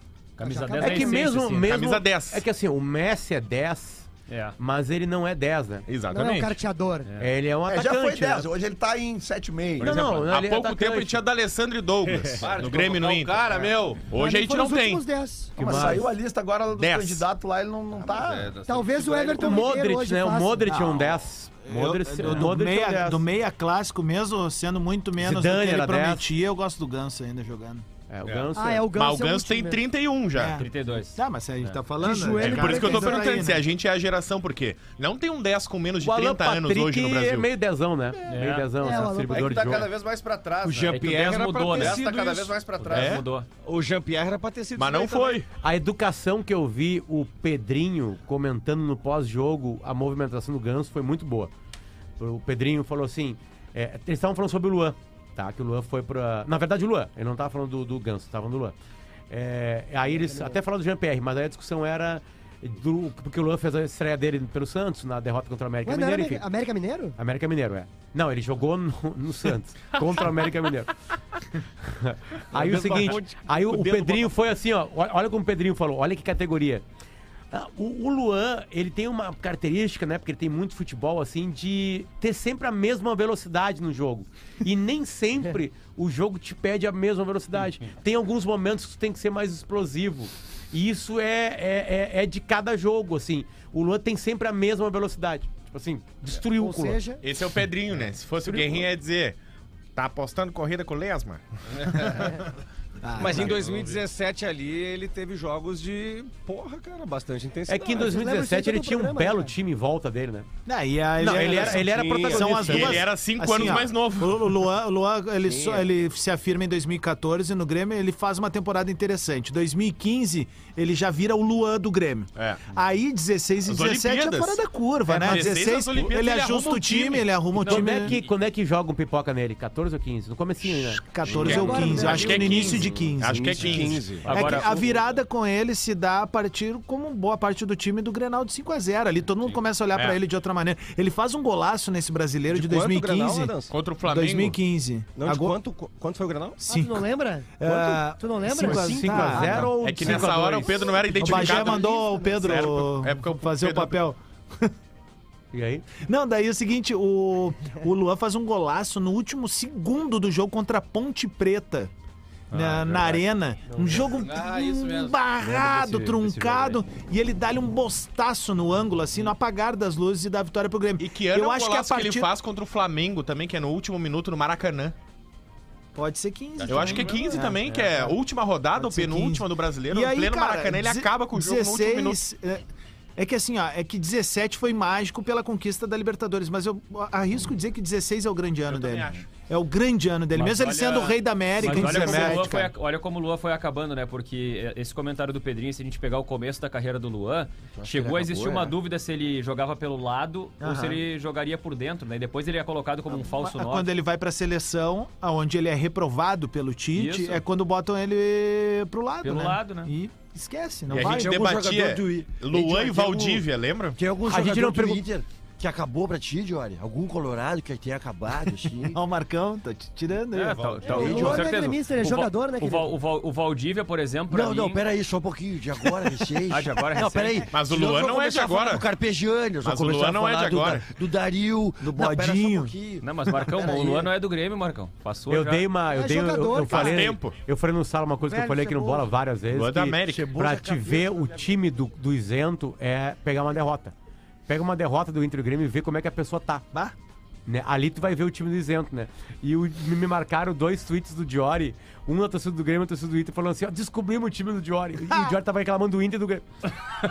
Camisa É 10 É que mesmo, mesmo. Camisa 10. É que assim, o Messi é 10, É. mas ele não é 10, né? Não é um Exatamente. carteador. Ele é um É, atacante. já foi né? 10, hoje ele tá em 7,5. Por Não, exemplo, não, há ele é pouco atacante. tempo a gente tinha D'Alessandro e É. Douglas É. Para de no Grêmio e no provocar o Inter. É. cara, meu. Hoje a gente Foram não os tem. últimos 10. Que mas mais? saiu a lista agora do Dez. candidato lá, ele não, Ah, não tá... é, Talvez é. o Everton O Ribeiro Modric, hoje né? O faça. Ah, Modric é um Não. 10. Modric, Eu- do, Modric é um meia, 10. do meia clássico mesmo, sendo muito menos Zidane do que ele era 10. prometia, eu gosto do Ganso ainda jogando. É, o Ganso. é Ah, é o Ganso. Mas o é um Ganso tem time. 31 já. 32. Tá, mas se a gente tá falando... De né, joelho, É cara, por isso que eu tô tá aí, perguntando se né? a gente é a geração, porque não tem um 10 com menos de O Alan 30 anos hoje no Patrick é Brasil. meio dezão, né? Meio dezão, É, o esse Alan É distribuidor que de tá jogo. cada vez mais pra trás, O É né? que o Jean-Pierre 10 era pra mudou, ter né? O 10 tá sido cada isso. vez mais pra O É, 10 trás. mudou. O Jean-Pierre era pra ter sido Mas isso não aí foi. A educação que eu vi o Pedrinho comentando no pós-jogo a movimentação do Ganso foi muito boa. O Pedrinho falou assim: é, eles estavam falando sobre o Luan, tá? Que o Luan foi pra. Na verdade, o Luan, ele não tava falando do, do Ganso, tava falando do Luan. É, aí eles até falaram do Jean-Pierre, mas aí a discussão era. do- porque o Luan fez a estreia dele pelo Santos na derrota contra o América Ué, não era Mineiro, América- enfim. América Mineiro? América Mineiro, é. Não, ele jogou no, no Santos, contra o América Mineiro. aí o seguinte, aí o, o Pedrinho foi assim, ó. ó- Olha como o Pedrinho falou, olha que categoria. Ah, O, o Luan, ele tem uma característica, né? Porque ele tem muito futebol, assim, de ter sempre a mesma velocidade no jogo. E nem sempre o jogo te pede a mesma velocidade. Tem alguns momentos que tu tem que ser mais explosivo. E isso é, é, é- é de cada jogo, assim. O Luan tem sempre a mesma velocidade. Tipo assim, destruiu Ou o Luan. seja, Esse é o Pedrinho, né? Se fosse o Guerrinho, ia dizer: tá apostando corrida com o Lesma? Mas em 2017 ali ele teve jogos de porra, cara, bastante É intensidade. que em Eu lembro 2017 ele disso tinha um do belo programa, time em volta dele, né? Não, e a- assim, Não, ele era- ele era São protagonista. as E duas- ele era cinco assim, anos ó, mais novo. O Luan, o Luan ele, só- ele se afirma em 2014 no Grêmio, ele faz uma temporada interessante. 2015, ele já vira o Luan do Grêmio. É. Aí 16 e As 17 é Olimpíadas. fora da curva, É, né? mas 16 as 16, Olimpíadas, ele ele ajusta arruma o um time, time. ele arruma o Quando time. é, que, quando é que joga um pipoca nele? 14 ou 15? No comecinho, né? 14 ou 15, acho que é no início de 15. Acho que é 15. Ah, Agora, é que a o- virada com ele se dá a partir, como boa parte do time, do Grenal de 5x0. Ali todo mundo começa a olhar É. pra ele de outra maneira. Ele faz um golaço nesse brasileiro de, Quanto o 2015. Grenal, Adams? Contra o Flamengo. 2015. Não, de quanto, quanto foi o Granal? Ah, tu Sim. não lembra? Ah, Tu não lembra? tá, 5x0 ou É que nessa hora o Pedro não era O Bagé identificado. mandou o Pedro Certo. É porque o fazer Pedro- o papel. E aí? Não, daí é o seguinte, o, o Luan faz um golaço no último segundo do jogo contra a Ponte Preta. Ah, né, é Na, na arena, um jogo Ah, isso mesmo. barrado, Lembro desse- truncado, e ele dá-lhe um bostaço no ângulo, assim, no apagar das luzes e dá a vitória pro Grêmio. E que ano é Eu acho que a golaço que partir... ele faz contra o Flamengo também, que é no último minuto no Maracanã. Pode ser 15. Eu acho que é 15 também, que é, última rodada ou Pode ser penúltima 15. do brasileiro. E no aí, pleno cara, Maracanã, ele deze- acaba com o jogo no último minuto. 16, é, é que assim, ó, é que 17 foi mágico pela conquista da Libertadores, mas eu arrisco dizer que 16 é o grande ano dele. É o grande ano dele, Mas mesmo ele olha- sendo o rei da América em Mas olha, como o 17. Lua foi, cara. ac- olha como o Lua foi acabando, né? Porque é, esse comentário do Pedrinho, se a gente pegar o começo da carreira do Luan, chegou a existir uma dúvida se ele jogava pelo lado ou se ele jogaria por dentro, né? E depois ele é colocado como um falso Mas 9. Quando ele vai pra seleção, aonde ele é reprovado pelo Tite, Isso. é quando botam ele pro lado, Pelo né? lado, né? E esquece, não E a vai. gente Algum debatia jogador do I- Luan Gente, e eu- Valdívia, lembra? Tem é algum A jogador gente não do pergun- Inter que acabou pra ti, Diori? Algum colorado que tenha acabado, assim? Ó, o Marcão, tá te tirando aí. É, ó. tá- tá- Ele com não é certeza. gremista, ele é O Val- jogador, né, O, Val- o, Val- o Valdívia, por exemplo, pra não, mim... não, peraí, só um pouquinho. De agora, recente. Ah, de agora, Não, recente. peraí. Mas o Senão eu Luan vou não é de começar a falar agora. Do Carpegiani, eu só Mas o começar Luan a não é falar de do, agora. Da, do Dario. Não, Do pera só um Bodinho. pouquinho. Não, né, mas Marcão, Pera o aí. Luan não é do Grêmio, Marcão. Passou Eu já. dei uma. Eu, É dei, um, eu- eu, jogador, cara. falei, Faz tempo. eu falei no sala uma coisa que eu Velho, falei aqui no cebola. bola várias vezes. Boa da que América. Pra te ver o time do, dos Ento é pegar uma derrota. Pega uma derrota do Inter e Grêmio e vê como é que a pessoa tá. Bah. Né? Ali tu vai ver o time do isento, né? E o- me me marcaram dois tweets do Diori, um na torcida do Grêmio e torcida do Inter, falando assim: ó, descobrimos o time do Diori. E o Diori tava reclamando do Inter e do Grêmio.